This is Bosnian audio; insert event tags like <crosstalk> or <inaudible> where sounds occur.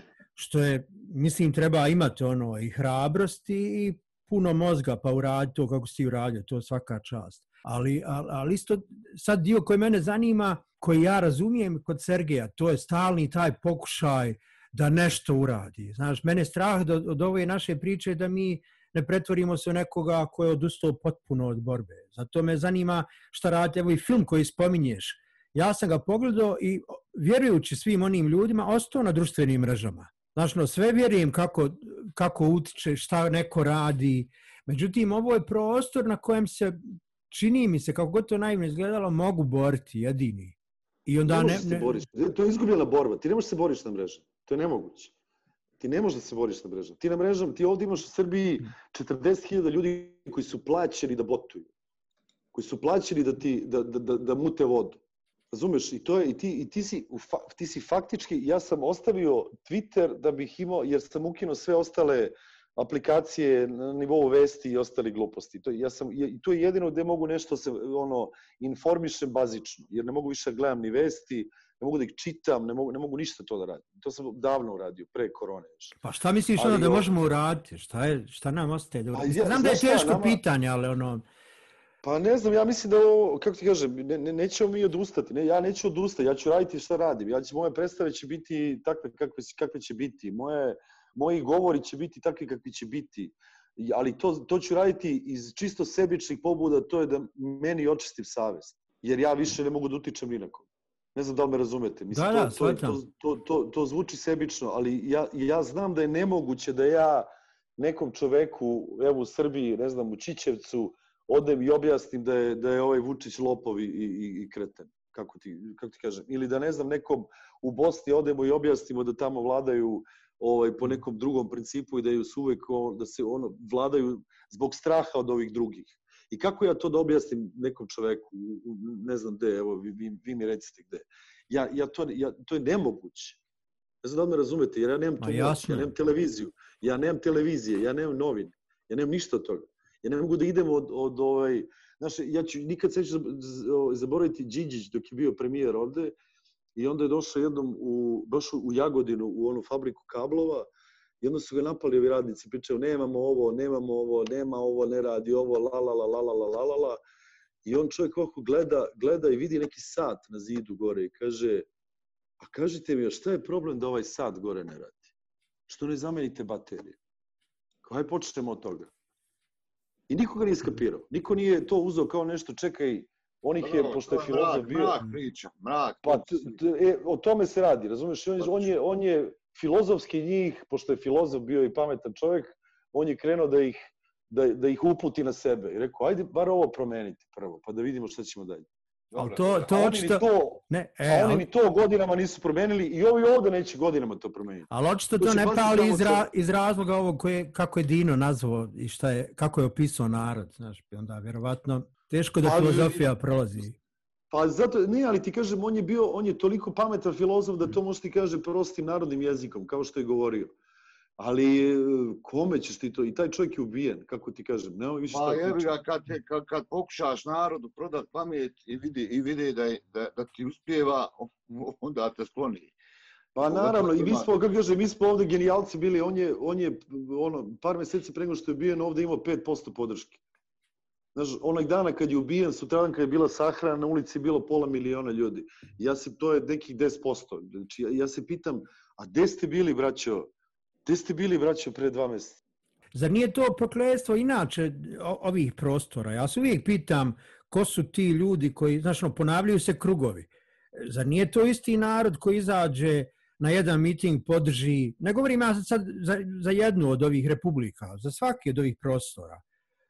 Što je, mislim, treba imati ono i hrabrosti i puno mozga pa uradi to kako si uradio, to je svaka čast. Ali, ali, ali isto sad dio koji mene zanima, koji ja razumijem kod Sergeja, to je stalni taj pokušaj da nešto uradi. Znaš, mene je strah da, od ove naše priče da mi ne pretvorimo se u nekoga ko je odustao potpuno od borbe. Zato me zanima šta radi, evo i film koji spominješ. Ja sam ga pogledao i vjerujući svim onim ljudima, ostao na društvenim mrežama. Znaš, no, sve vjerujem kako, kako utiče, šta neko radi. Međutim, ovo je prostor na kojem se, čini mi se, kako god to naivno izgledalo, mogu boriti jedini. I onda ne, ne, ne... To je izgubljena borba. Ti ne možeš se boriti na mreži. To je nemoguće. Ti ne možeš da se boriš na mrežama. Ti na mrežama, ti ovdje imaš u Srbiji 40.000 ljudi koji su plaćeni da botuju. Koji su plaćeni da, ti, da, da, da, da mute vodu. Razumeš? I, to je, i, ti, i ti, si, ti si faktički, ja sam ostavio Twitter da bih imao, jer sam ukinuo sve ostale aplikacije na nivou vesti i ostali gluposti. To, ja sam, I to je jedino gde mogu nešto se ono informišem bazično, jer ne mogu više da gledam ni vesti, ne mogu da ih čitam, ne mogu, ne mogu ništa to da radim. To sam davno uradio, pre korone. Pa šta misliš ali, ono da možemo uraditi? Šta, je, šta nam ostaje? Da ja, Znam da je teško nama... pitanje, ali ono... Pa ne znam, ja mislim da ovo, kako ti kažem, ne, ne, nećemo mi odustati. Ne, ja neću odustati, ja ću raditi šta radim. Ja će, moje predstave će biti takve kakve, kakve će biti. Moje, moji govori će biti takvi kakvi će biti. Ali to, to ću raditi iz čisto sebičnih pobuda, to je da meni očistim savest. Jer ja više ne mogu da utičem inakom. Ne znam da li me razumete. Mislim, da, da, to, to, to, to, to zvuči sebično, ali ja, ja znam da je nemoguće da ja nekom čoveku, evo u Srbiji, ne znam, u Čićevcu, odem i objasnim da je, da je ovaj Vučić lopov i, i, i kreten. Kako ti, kako ti kažem? Ili da ne znam, nekom u Bosni odemo i objasnimo da tamo vladaju ovaj po nekom drugom principu i da ju su uvek da se ono vladaju zbog straha od ovih drugih. I kako ja to da objasnim nekom čoveku, ne znam gde, evo, vi, vi, vi mi recite gde. Ja, ja, to, ja, to je nemoguće. Ne znam da me razumete, jer ja nemam tu ja nemam televiziju, ja nemam televizije, ja nemam novine, ja nemam ništa od toga. Ja ne mogu da idem od, od ovaj, znaš, ja ću nikad se ću zaboraviti Điđić dok je bio premijer ovde i onda je došao jednom u, došao u Jagodinu u onu fabriku kablova I onda su ga napali ovi radnici, pričaju, nemamo ovo, nemamo ovo, nema ovo, ne radi ovo, la la la la la la la la la. I on čovjek ovako gleda, gleda i vidi neki sat na zidu gore i kaže, a kažite mi, šta je problem da ovaj sat gore ne radi? Što ne zamenite baterije? Kaj počnemo od toga? I niko ga nije skapirao. Niko nije to uzeo kao nešto, čekaj, on ih je, pošto je filozof bio... Mrak priča, mrak. Pa, e, o tome se radi, razumeš? On on je, on je filozofski njih, pošto je filozof bio i pametan čovjek, on je krenuo da ih, da, da ih uputi na sebe. I rekao, ajde bar ovo promeniti prvo, pa da vidimo šta ćemo dalje. Dobro, to, to a očito... To, ne, e, a oni mi to godinama nisu promenili i ovi ovde neće godinama to promeniti. Ali očito to, to ne pali iz, ra, iz razloga ovog koje, kako je Dino nazvao i šta je, kako je opisao narod. Znaš, onda vjerovatno teško da filozofija prolazi. Pa zato, ne, ali ti kažem, on je bio, on je toliko pametan filozof da to može ti kaže prostim narodnim jezikom, kao što je govorio. Ali e, kome ćeš ti to? I taj čovjek je ubijen, kako ti kažem. Nema više pa jebi ga, kad, kad, kad pokušaš narodu prodat pamet i vidi, i vidi da, je, da, da ti uspjeva, <laughs> onda te skloni. Pa naravno, i mi smo, kako kažem, mi smo ovde genijalci bili, on je, on je ono, par meseci prego što je ubijen ovde imao 5% podrške. Znaš, onaj dana kad je ubijen, sutradan kad je bila sahrana, na ulici je bilo pola miliona ljudi. Ja se, to je nekih 10%. Znači, ja, ja se pitam, a gde ste bili, braćo, gde ste bili, braćo, pre dva mjeseca? Zar nije to prokledstvo inače ovih prostora? Ja se uvijek pitam ko su ti ljudi koji, znaš, no, ponavljaju se krugovi. Zar nije to isti narod koji izađe na jedan miting, podrži, ne govorim ja sad za, za jednu od ovih republika, za svaki od ovih prostora.